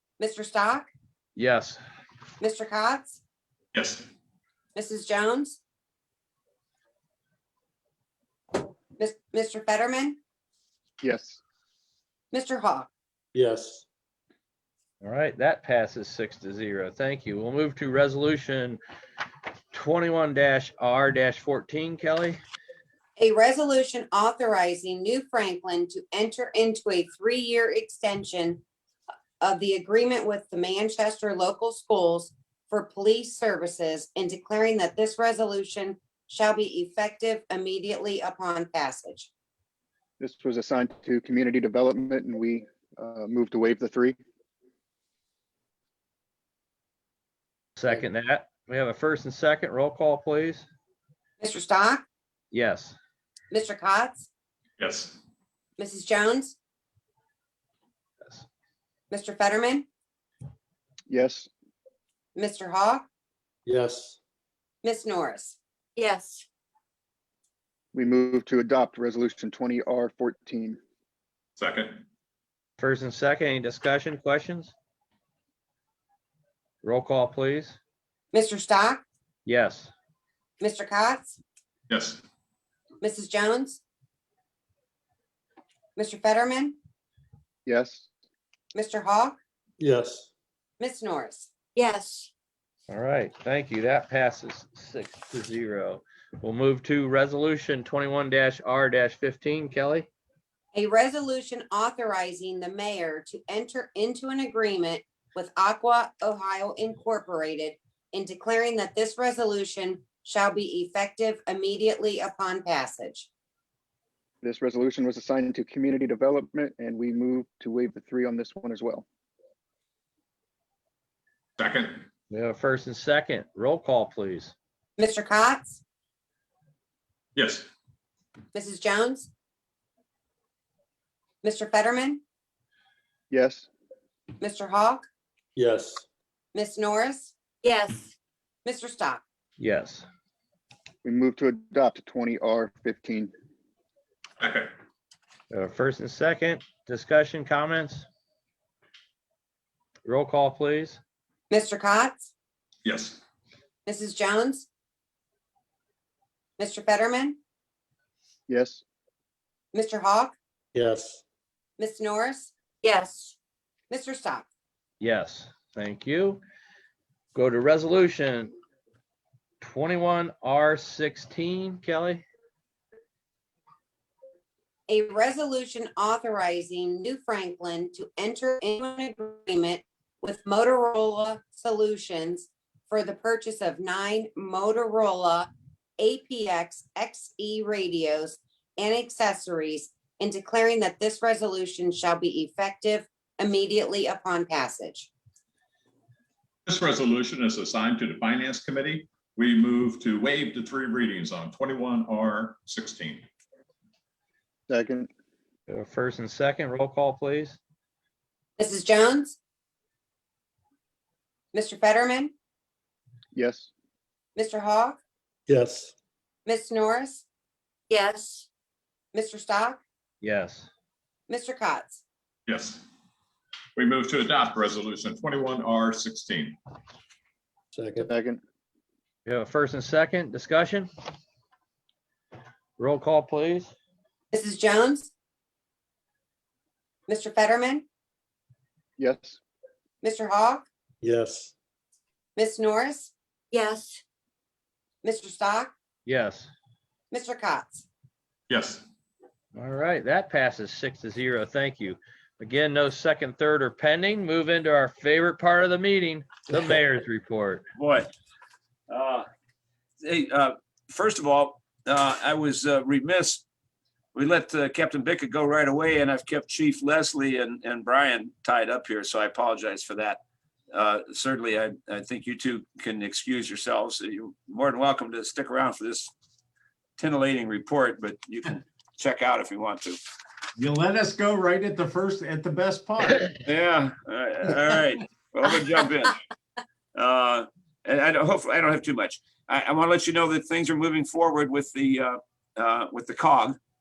Mr. Stock, Yes. Mr. Cotts, Yes. Mrs. Jones? Mis- Mr. Fetterman, Yes. Mr. Hawk, yes, All right, that passes six to zero. Thank you. We'll move to resolution twenty-one R fourteen, Kelly. a resolution authorizing New Franklin to enter into a three-year extension of the agreement with the Manchester Local Schools for Police Services and declaring that this resolution shall be effective immediately upon passage. This was assigned to community development and we uh, moved to waive the three. Second that. We have a first and second. Roll call, please. Mr. Stock, Yes. Mr. Cotts, Yes. Mrs. Jones? Yes. Mr. Fetterman, Yes. Mr. Hawk, yes, Ms. Norris? Yes. We move to adopt resolution twenty R fourteen. Second. First and second, any discussion, questions? Roll call, please. Mr. Stock, Yes. Mr. Cotts, Yes. Mrs. Jones? Mr. Fetterman, Yes. Mr. Hawk, yes, Ms. Norris? Yes. All right, thank you. That passes six to zero. We'll move to resolution twenty-one R fifteen, Kelly. A resolution authorizing the mayor to enter into an agreement with Aqua Ohio Incorporated and declaring that this resolution shall be effective immediately upon passage. This resolution was assigned to community development and we move to waive the three on this one as well. Second. We have a first and second. Roll call, please. Mr. Cotts, Yes. Mrs. Jones? Mr. Fetterman, Yes. Mr. Hawk, yes, Ms. Norris, Yes. Mr. Stock, Yes. We move to adopt twenty R fifteen. Second. Uh, First and second, discussion, comments? Roll call, please. Mr. Cotts, Yes. Mrs. Jones? Mr. Fetterman, Yes. Mr. Hawk, yes, Ms. Norris, Yes. Mr. Stock, Yes, thank you. Go to resolution twenty-one R sixteen, Kelly. a resolution authorizing New Franklin to enter into an agreement with Motorola Solutions for the purchase of nine Motorola APX XE E radios and accessories and declaring that this resolution shall be effective immediately upon passage. This resolution is assigned to the Finance Committee. We move to waive the three readings on 21R16. Second. Uh, First and second, roll call, please. Mrs. Jones? Mr. Fetterman, Yes. Mr. Hawk, yes, Ms. Norris, Yes. Mr. Stock, Yes. Mr. Cotts? Yes. We move to adopt Resolution 21R16. second, Second. We have a Uh, first and second, discussion? Roll call, please. Mrs. Jones? Mr. Fetterman, Yes. Mr. Hawk, yes, Ms. Norris, Yes. Mr. Stock, Yes. Mr. Cotts. Yes. All right, that passes six to zero. Thank you. Again, no second, third, or pending. Move into our favorite part of the meeting, the mayor's report. boy. Uh, Hey, uh, first of all, uh, I was uh, remiss. We let uh, Captain Bickett go right away and I've kept Chief Leslie and, and Brian tied up here, so I apologize for that. Uh, Certainly, I, I think you two can excuse yourselves. You're more than welcome to stick around for this titillating report, but you can check out if you want to. You let us go right at the first, at the best part. Yeah, all right, all right. Well, we'll jump in. Uh, And I don't, hopefully, I don't have too much. I, I want to let you know that things are moving forward with the, uh, uh, with the cog.